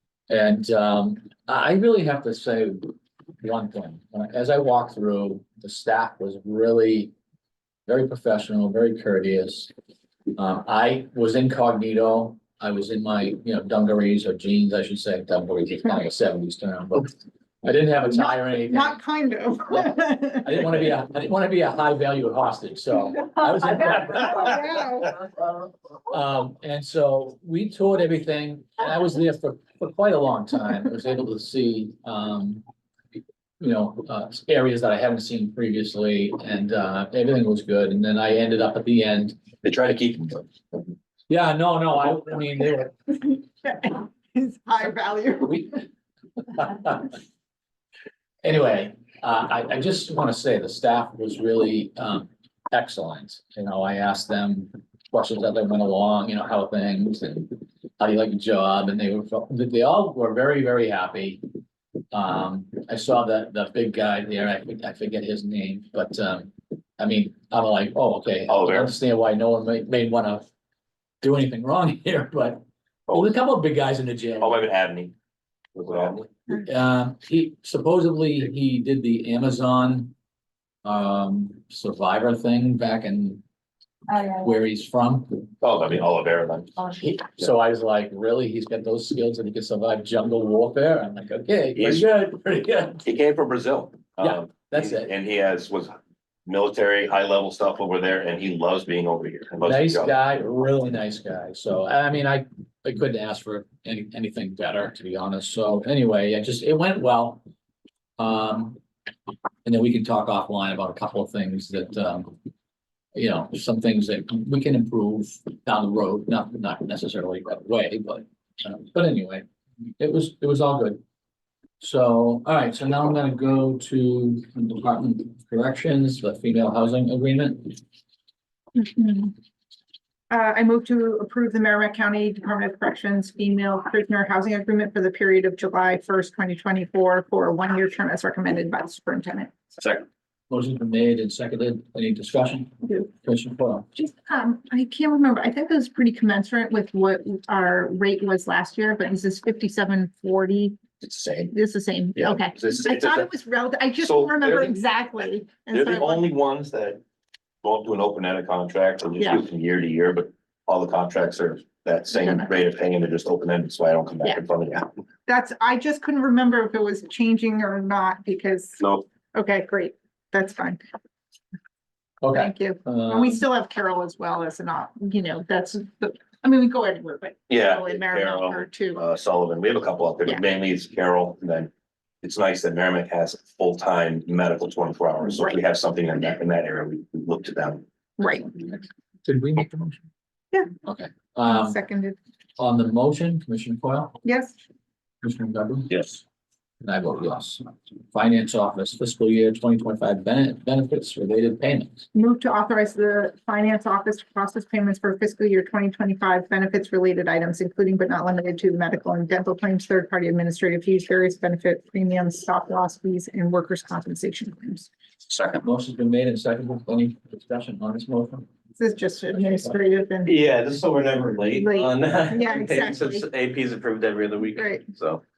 And um, I I really have to say one thing. Uh, As I walked through, the staff was really very professional, very courteous. Um, I was incognito. I was in my, you know, dungarees or jeans, I should say, dungarees is kind of a seventies term, but I didn't have a tie or anything. Not kind of. I didn't want to be a, I didn't want to be a high value hostage, so. I was Wow. Um, and so we toured everything, and I was there for, for quite a long time, I was able to see, um. You know, uh, areas that I haven't seen previously, and, uh, everything was good, and then I ended up at the end. They try to keep them. Yeah, no, no, I, I mean, they were, It's high value. we. Anyway, uh, I, I just want to say the staff was really, um, excellent. You know, I asked them questions as they went along, you know, how are things and how do you like your job? And they were, they all were very, very happy. Um, I saw that, the big guy there, I, think- I forget his name, but, um, I mean, I'm like, oh, okay. I Oliver. Understand why no one may, may want to do anything wrong here, but, oh, there's a couple of big guys in the jail. Oh, maybe Abney. Was it Abney? Uh, he supposedly he did the Amazon. Um, survivor thing back in Oh, yeah. where he's from. Oh, I mean, Olivera then. Oh, He- So I was like, really? He's got those skills and he can survive jungle warfare? I'm like, okay, pretty good, pretty good. He came from Brazil. Yeah, Um, That's he- it. And he has, was military, high level stuff over there and he loves being over here. He loves Nice his job. guy, really nice guy. So, I mean, I, I couldn't ask for any, anything better, to be honest. So anyway, it just, it went well. Um, and then we can talk offline about a couple of things that, um, you know, some things that we can improve down the road, not, not necessarily right away, but, um, but anyway, it was, it was all good. So, all right, so now I'm gonna go to Department of Corrections, the female housing agreement. Uh, I move to approve the Merrimack County Department of Corrections female prisoner housing agreement for the period of July first, twenty twenty-four for a one-year term as recommended by the superintendent. Second, Motion's been made and seconded. Any discussion? Yeah. Commissioner Foil, Just, um, I can't remember. I think it was pretty commensurate with what our rate was last year, but this is fifty-seven forty. it's the same. This is the same, Yeah, okay. It's the same- I it's the thought same. it was relative. I just So don't remember they're the- exactly. and They're so I the wanted- only ones that won't do an open ended contract or just do it from year to year, but all the contracts are that same Yeah. rate of paying. They're just open ended, so I don't come back in front of you. That's, I just couldn't remember if it was changing or not because, No, okay, great. That's fine. Okay. Thank you. And um, we still have Carol as well as an op, you know, that's, the I mean, we go anywhere, but yeah. Carol and Carol. Marymount are two. uh, Sullivan. We have a couple up there, Yeah. but mainly it's Carroll. And then it's nice that Merrimack has full-time medical twenty-four hours. So if we have something in that, in that area, we we look to them. Right, Did we make the motion? Yeah. Okay, um, seconded, on the motion, Commissioner Foil, yes. Commissioner Godu? Yes. And I vote yes. Finance Office fiscal year twenty twenty-five benefits related payments. Move to authorize the finance office to process payments for fiscal year twenty twenty-five benefits related items, including but not limited to medical and dental claims, third-party administrative fees, various benefit premiums, stop loss fees, and workers' compensation claims. Second. Motion's been made and seconded. Any discussion on this motion? This is just administrative and, Yeah, just so we're never late Late. on. uh, Yeah, things, since AP's approved every other week, right, so.